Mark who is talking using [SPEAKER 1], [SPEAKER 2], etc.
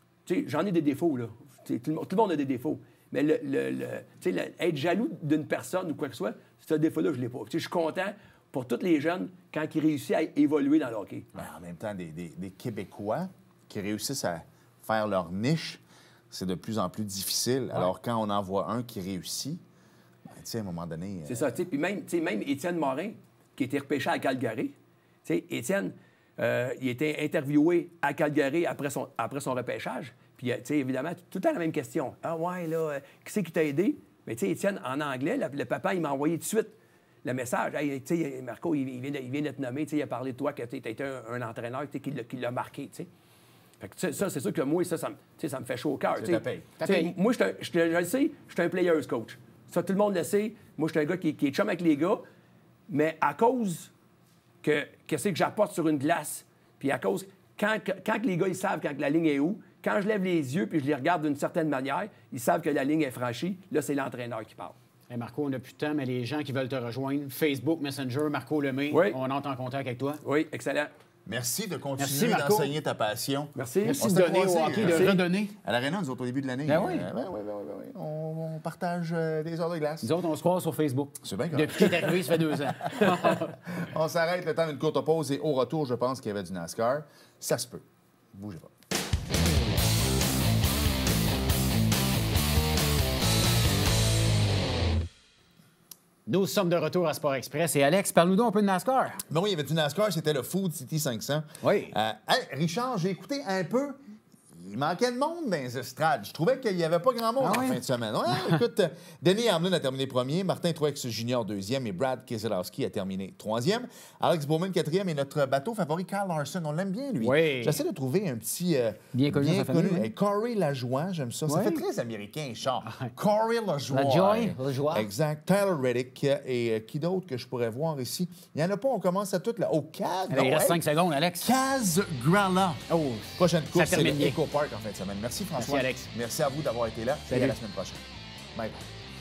[SPEAKER 1] tu sais, j'en ai des défauts, là. Tout le, monde- tout le monde a des défauts. Mais le, le- le- tu sais, le- être jaloux d'une personne ou quoi que ce soit, ce défaut-là, je ne l'ai pas. Je suis content pour tous les jeunes quand ils réussissent à évoluer dans le hockey.
[SPEAKER 2] En même temps, des, des- des Québécois qui réussissent à faire leur niche, c'est de plus en plus difficile. Alors, quand on en voit un qui réussit, ben, à un moment donné... euh,
[SPEAKER 1] C'est ça, tu sais. Puis même, même Étienne Morin, qui était repêché à Calgary, Étienne, euh, il était interviewé à Calgary après son, après son repêchage. Puis, euh, évidemment, tout le temps la même question. Ah ouais, là, euh, qui c'est qui t'a aidé? Mais tu sais, Étienne, en anglais, le, le papa, il m'a envoyé tout de suite le message. Hey, tu sais, Marco, il, vient de, il sais, il a parlé de toi, que tu as été un, un entraîneur tu sais, qui l'a- marqué, tu sais. Fait que, ça, c'est sûr que moi, ça, ça, me- ça fait chaud au cœur. Moi, je, le sais, je suis un player's coach. Ça, tout le monde le sait. Moi, je suis un gars qui, qui est chum avec les gars. Mais à cause que, que c'est que j'apporte sur une glace, puis à cause, quand, quand les gars, ils savent quand que la ligne est où, quand je lève les yeux puis je les regarde d'une certaine manière, ils savent que la ligne est franchie. Là, c'est l'entraîneur qui parle.
[SPEAKER 3] Hey, Marco, on n'a plus de temps, mais les gens qui veulent te rejoindre, Facebook, Messenger, Marco Lemay,
[SPEAKER 1] Oui.
[SPEAKER 3] on entre en contact avec toi.
[SPEAKER 1] Oui, excellent.
[SPEAKER 2] Merci de continuer d'enseigner ta passion.
[SPEAKER 1] Merci.
[SPEAKER 3] Merci
[SPEAKER 2] On
[SPEAKER 3] de au hockey, de
[SPEAKER 1] Merci.
[SPEAKER 3] redonner.
[SPEAKER 2] À l'Arena, nous autres, au début de l'année.
[SPEAKER 3] Ben oui.
[SPEAKER 2] euh, ouais, ouais, ouais, ouais, ouais. On, on partage euh, des heures de glace.
[SPEAKER 3] Nous autres, on se croise sur Facebook.
[SPEAKER 2] C'est bien correct.
[SPEAKER 3] Depuis qu'il est arrivé, ça fait deux ans.
[SPEAKER 2] On s'arrête le temps d'une courte pause et au retour, je pense qu'il y avait du NASCAR. Ça se peut. Bougez pas.
[SPEAKER 3] Nous sommes de retour à Sport Express. Et Alex, parle-nous donc un peu de NASCAR.
[SPEAKER 2] Ben oui, il y avait du NASCAR, c'était le Food City 500.
[SPEAKER 3] Oui.
[SPEAKER 2] Euh, hey, Richard, j'ai écouté un peu. Il manquait de monde dans les estrades. Je trouvais qu'il n'y avait pas grand monde
[SPEAKER 3] Ah
[SPEAKER 2] en fin de semaine. Ouais, écoute, euh, Denis Hamlin a terminé premier, Martin Truex Jr. deuxième et Brad Keselowski a terminé troisième. Alex Bowman quatrième et notre bateau favori, Carl Larson. On l'aime bien, lui.
[SPEAKER 3] Oui.
[SPEAKER 2] J'essaie de trouver un petit... euh,
[SPEAKER 3] Bien connu famille, oui.
[SPEAKER 2] Et Corey Lajoie, j'aime ça. Ça
[SPEAKER 3] Oui.
[SPEAKER 2] fait très américain, Charles. Corey Lajoie.
[SPEAKER 3] Lajoie, Lajoie.
[SPEAKER 2] Exact. Tyler Reddick et euh, qui d'autre que je pourrais voir ici? Il n'y en a pas, on commence à tout là. Oh, Kaz.
[SPEAKER 3] Allez, il reste
[SPEAKER 2] hey,
[SPEAKER 3] 5 secondes, Alex.
[SPEAKER 2] Kaz Grala.
[SPEAKER 3] Oh,
[SPEAKER 2] Prochaine course, c'est Park en fin de semaine. Merci François.
[SPEAKER 3] Merci, Alex.
[SPEAKER 2] Merci à vous d'avoir été là. Et
[SPEAKER 3] Salut.
[SPEAKER 2] à la semaine prochaine. Bye